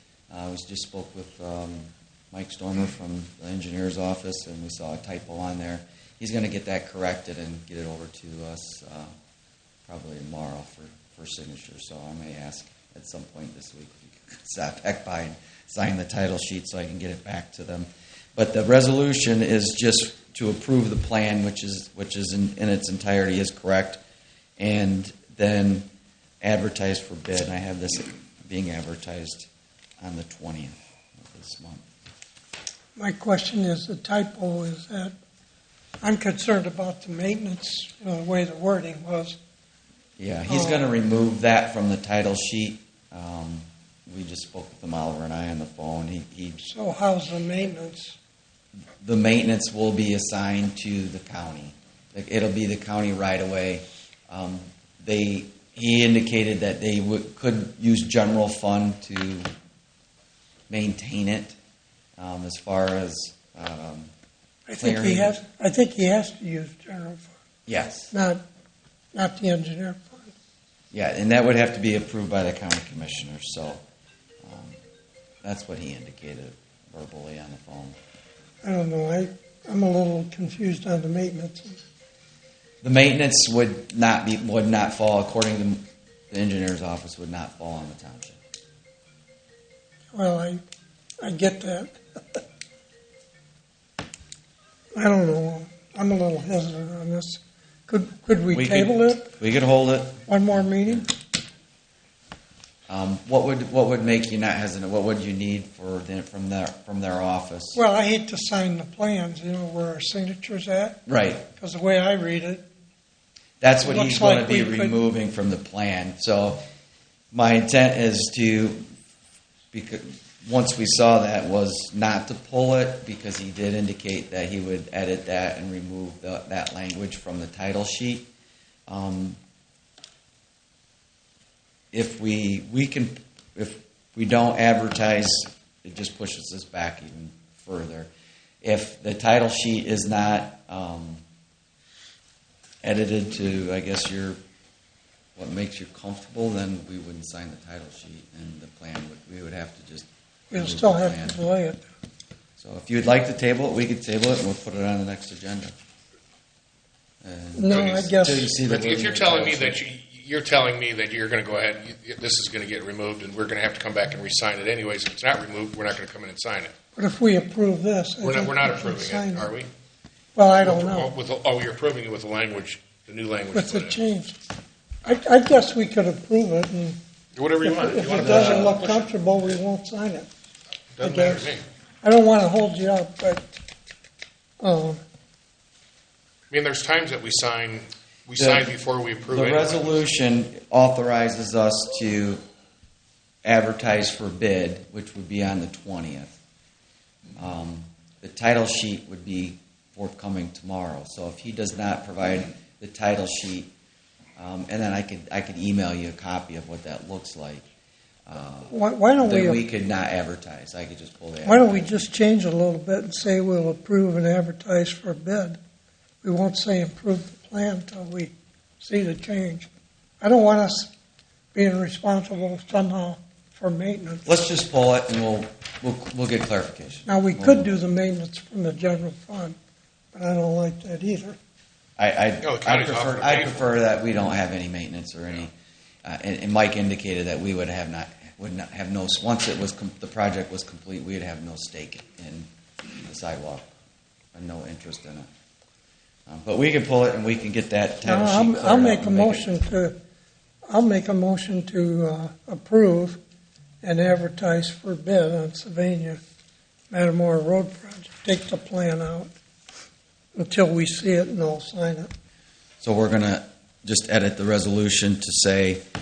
Uh, we just spoke with um, Mike Stormer from the engineer's office, and we saw a typo on there. He's going to get that corrected and get it over to us uh, probably tomorrow for, for signature. So I may ask at some point this week if you could stop back by and sign the title sheet so I can get it back to them. But the resolution is just to approve the plan, which is which is in, in its entirety is correct, and then advertise for bid. And I have this being advertised on the twentieth of this month. My question is, the typo is that, I'm concerned about the maintenance, uh, the way the wording was. Yeah, he's Oh. going to remove that from the title sheet. Um, we just spoke with him, Oliver and I, on the phone. He, he So how's the maintenance? the maintenance will be assigned to the county. Like, It'll be the county right away. Um, they, he indicated that they would, could use general fund to maintain it, um, as far as, um, I think he Clearing. has, I think he has to use general fund, yes, not, not the engineer fund. yeah, and that would have to be approved by the county commissioner, so, um, that's what he indicated verbally on the phone. I don't know, I, I'm a little confused on the maintenance. The maintenance would not be, would not fall, according to the engineer's office, would not fall on the township. Well, I, I get that. I don't know, I'm a little hesitant on this. Could, could we We could- table it We could hold it. one more meeting? Um, what would what would make you not hesitant? What would you need for the, from their from their office? Well, I hate to sign the plans, you know, where our signature's at, Right. because the way I read it, That's what Looks he's going like to be we could- removing from the plan. So my intent is to because once we saw that was not to pull it because he did indicate that he would edit that and remove the, that language from the title sheet. Um, if we we can if we don't advertise, it just pushes us back even further. If the title sheet is not um, edited to, I guess your what makes you comfortable, then we wouldn't sign the title sheet and the plan. Would, we would have to just we'll remove still the have plan. to delay it. So if you'd like to table it, we could table it and we'll put it on the next agenda. And No, till you- I guess- till you see the If if you're wording of the telling me title that sheet. you, you're telling me that you're going to go ahead, and you- this is going to get removed, and we're going to have to come back and re-sign it anyways. If it's not removed, we're not going to come in and sign it. But if we approve this, I We're not, think we're not we should approving sign it, are we? Well, I don't know, With, the- oh, you're approving it with the language, the new language. with the put in. change. I, I guess we could approve it, and Whatever you if want. if You want it to- doesn't push look it. comfortable, we won't sign it. Doesn't okay. matter to me. I don't want to hold you up, but, um, I mean, there's times that we sign, we The- sign before we approve The it. resolution authorizes us to advertise for bid, which would be on the twentieth. Um, the title sheet would be forthcoming tomorrow, so if he does not provide the title sheet, um, and then I could, I could email you a copy of what that looks like. Uh, why, why don't then we we, could not advertise, I could just pull the. why don't we advertisement. just change it a little bit and say we'll approve and advertise for bid? We won't say approve the plan until we see the change. I don't want us being responsible somehow for maintenance. Let's just pull it and we'll, we'll, we'll get clarification. Now, we could do the maintenance from the general fund, but I don't like that either. I, I, No, the I county's offering prefer, to I pay for it. prefer that we don't have any maintenance or any, uh, and, and Mike indicated that we would have not, would not have no, once it was, com- the project was complete, we'd have no stake in the sidewalk, and no interest in it. Um, But we can pull it and we can get that title sheet I'll, cleared I'll up make a and it- motion to, I'll make a motion to uh, approve and advertise for bid on Sylvania Matamora Road project. Take the plan out until we see it and I'll sign it. So we're gonna just edit the resolution to say